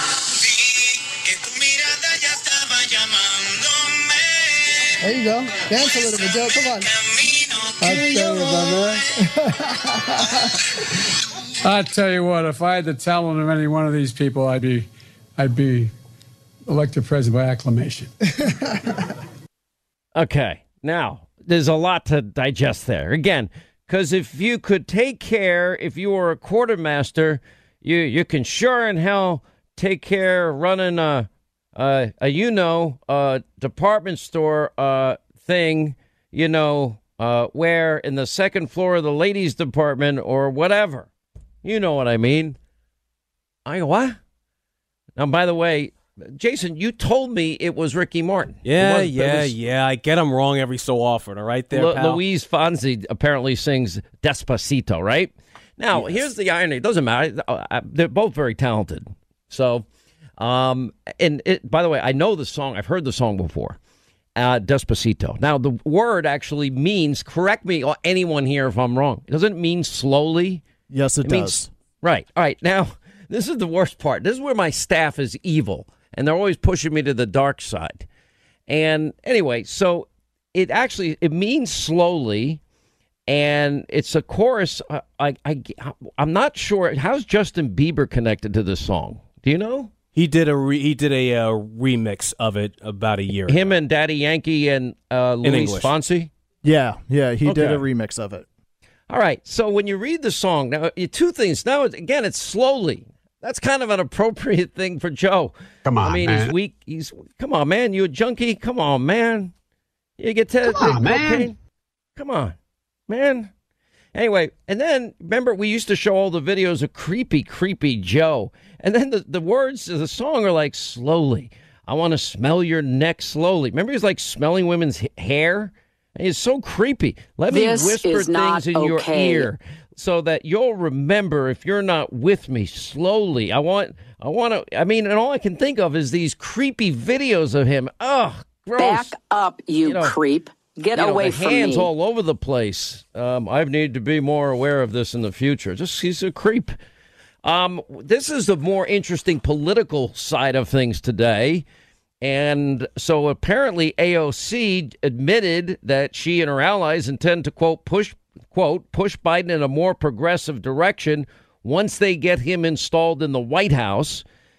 There you go. Dance a little bit, Joe. Come on. I tell you, my man. I tell you what, if I had the talent of any one of these people, I'd be, I'd be elected president by acclamation. Okay. Now, there's a lot to digest there. Again, because if you could take care, if you were a quartermaster, you you can sure in hell take care running a a, a you know a department store uh thing, you know, uh where in the second floor of the ladies department or whatever. You know what I mean? I go, what? Now, by the way, Jason, you told me it was Ricky Martin. Yeah, was- yeah, was- yeah. I get them wrong every so often. All right, there. Luis Fonsi apparently sings Despacito, right? Now, here's the irony. It doesn't matter. Uh, uh, They're both very talented. So, um, and it, by the way, I know the song. I've heard the song before. Uh, Despacito. Now, the word actually means, correct me, or anyone here if I'm wrong. It doesn't mean slowly. Yes, it, It does. means right. All right. Now, this is the worst part. This is where my staff is evil, and they're always pushing me to the dark side. And anyway, so it actually it means slowly, and it's a chorus. I, I, I I'm not sure how's Justin Bieber connected to this song. Do you know he did a re- he did a uh, remix of it about a year. him and Daddy Yankee and uh, Luis English. Fonsi? yeah, yeah, he did a remix of it. All right. So when you read the song, now two things. Now again, it's slowly. That's kind of an appropriate thing for Joe. Come on, I mean, man. he's weak. He's come on, man. You a junkie? Come on, man. You get to Come on, man. cocaine? Come on, man. Anyway, and then remember we used to show all the videos of creepy, creepy Joe, and then the the words of the song are like slowly. I want to smell your neck slowly. Remember, he's like smelling women's hair. It's so creepy. Let me whisper things in your ear so that you'll remember if you're not with me slowly. I want, I want to, I mean, and all I can think of is these creepy videos of him. Ugh, gross. Back up, you, You know, creep. Get You know, away the from hands me. all over the place. Um, I need to be more aware of this in the future. Just he's a creep. Um, this is the more interesting political side of things today. And so apparently AOC admitted that she and her allies intend to quote push quote push Biden in a more progressive direction once they get him installed in the White House.